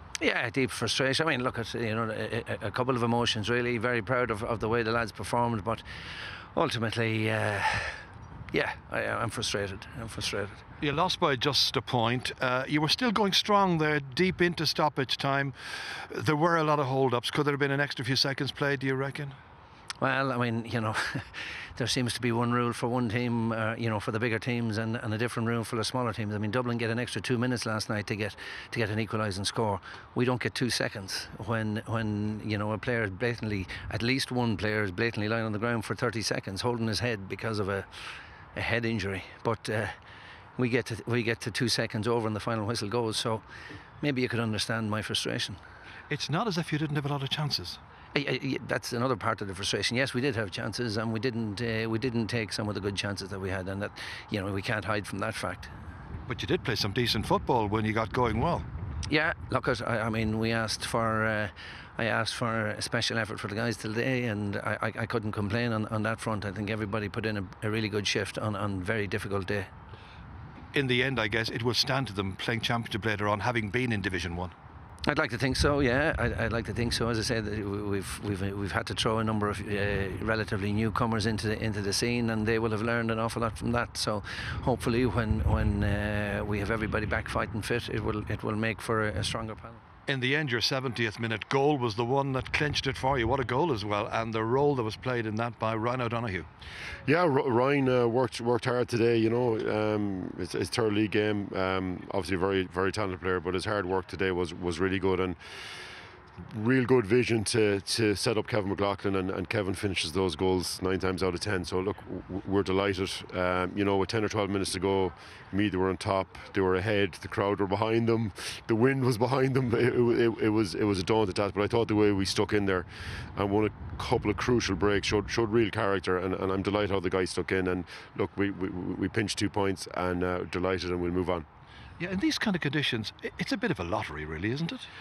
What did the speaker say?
Yeah, deep frustration. I mean, look at you know a, a couple of emotions. Really, very proud of, of the way the lads performed, but ultimately, uh, yeah, I, I'm frustrated. I'm frustrated. You lost by just a point. Uh, you were still going strong there, deep into stoppage time. There were a lot of hold-ups. Could there have been an extra few seconds played? Do you reckon? Well, I mean, you know, there seems to be one rule for one team, uh, you know, for the bigger teams, and, and a different rule for the smaller teams. I mean, Dublin get an extra two minutes last night to get to get an equalising score. We don't get two seconds when when you know a player is blatantly, at least one player is blatantly lying on the ground for 30 seconds, holding his head because of a a head injury. But uh, we get to we get to two seconds over, and the final whistle goes. So maybe you could understand my frustration. It's not as if you didn't have a lot of chances. I- I- that's another part of the frustration. Yes, we did have chances, and we didn't uh, we didn't take some of the good chances that we had, and that you know we can't hide from that fact. But you did play some decent football when you got going well. Yeah, look, I, I mean, we asked for. Uh, I asked for a special effort for the guys today, and I, I, I couldn't complain on, on that front. I think everybody put in a, a really good shift on on a very difficult day. In the end, I guess it will stand to them playing championship later on, having been in Division One. I'd like to think so. Yeah, I'd, I'd like to think so. As I said, we've we've we've had to throw a number of uh, relatively newcomers into the, into the scene, and they will have learned an awful lot from that. So, hopefully, when when uh, we have everybody back fighting fit, it will it will make for a, a stronger panel. In the end, your 70th minute goal was the one that clinched it for you. What a goal as well, and the role that was played in that by Ryan O'Donoghue. Yeah, Ryan uh, worked worked hard today. You know, um, it's his third league game. Um, obviously, very very talented player, but his hard work today was was really good and real good vision to to set up Kevin McLoughlin, and, and Kevin finishes those goals nine times out of ten. So look, we're delighted. Um, you know, with ten or twelve minutes to go, Meath they were on top, they were ahead, the crowd were behind them, the wind was behind them. It, it, it was it was a daunting task, but I thought the way we stuck in there and won a couple of crucial breaks showed showed real character, and, and I'm delighted how the guys stuck in. And look, we we, we pinched two points, and uh, delighted, and we'll move on. Yeah, in these kind of conditions, it's a bit of a lottery, really, isn't it?